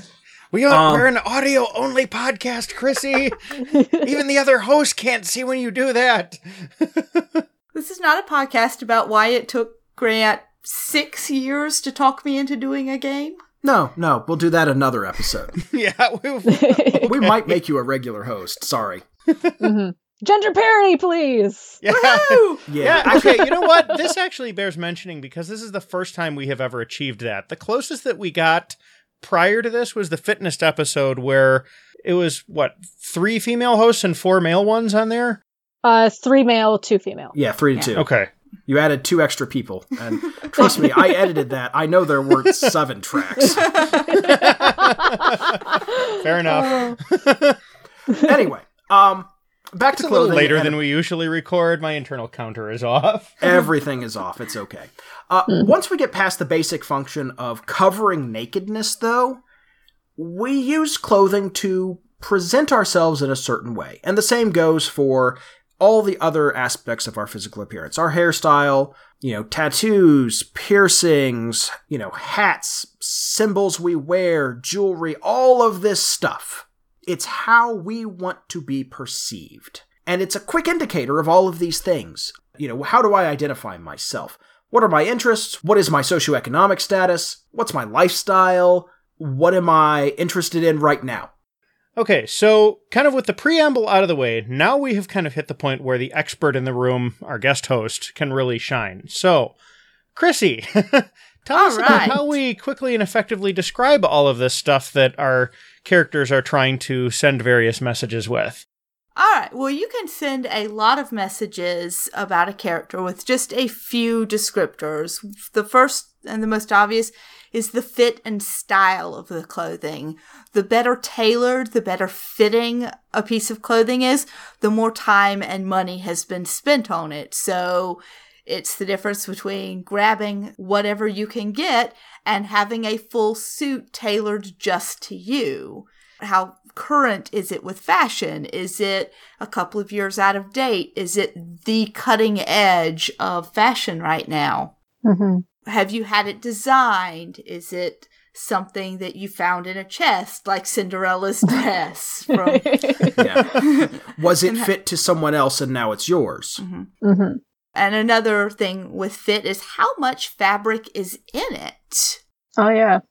we are Um, we're an audio only podcast chrissy even the other host can't see when you do that This is not a podcast about why it took Grant six years to talk me into doing a game. No, no, we'll do that another episode. yeah we, we might make you a regular host. Sorry. Mm-hmm. Gender parity, please. yeah Woo! Yeah, Yeah, okay, you know what? This actually bears mentioning because this is the first time we have ever achieved that. The closest that we got prior to this was the fitness episode where it was what, three female hosts and four male ones on there? Uh, three male, two female. yeah, three to two. Okay. You added two extra people, and trust me, I edited that. I know there weren't seven tracks. Fair enough. Anyway, um, back It's to a clothing. later than we usually record. My internal counter is off. Everything is off. It's okay. Uh, Once we get past the basic function of covering nakedness, though, we use clothing to present ourselves in a certain way. And the same goes for all the other aspects of our physical appearance our hairstyle, you know, tattoos, piercings, you know, hats, symbols we wear, jewelry, all of this stuff. It's how we want to be perceived. And it's a quick indicator of all of these things. You know, how do I identify myself? What are my interests? What is my socioeconomic status? What's my lifestyle? What am I interested in right now? Okay, so kind of with the preamble out of the way, now we have kind of hit the point where the expert in the room, our guest host, can really shine. So, Chrissy, tell All us about how we quickly and effectively describe all of this stuff that our characters are trying to send various messages with. All right. Well, you can send a lot of messages about a character with just a few descriptors. The first and the most obvious is the fit and style of the clothing. The better tailored, the better fitting a piece of clothing is, the more time and money has been spent on it. So it's the difference between grabbing whatever you can get and having a full suit tailored just to you. How current is it with fashion? Is it a couple of years out of date? Is it the cutting edge of fashion right now? Mm hmm Have you had it designed? Is it something that you found in a chest, like Cinderella's dress from Yeah. Was it fit to someone else and now it's yours? hmm And another thing with fit is how much fabric is in it. Oh yeah.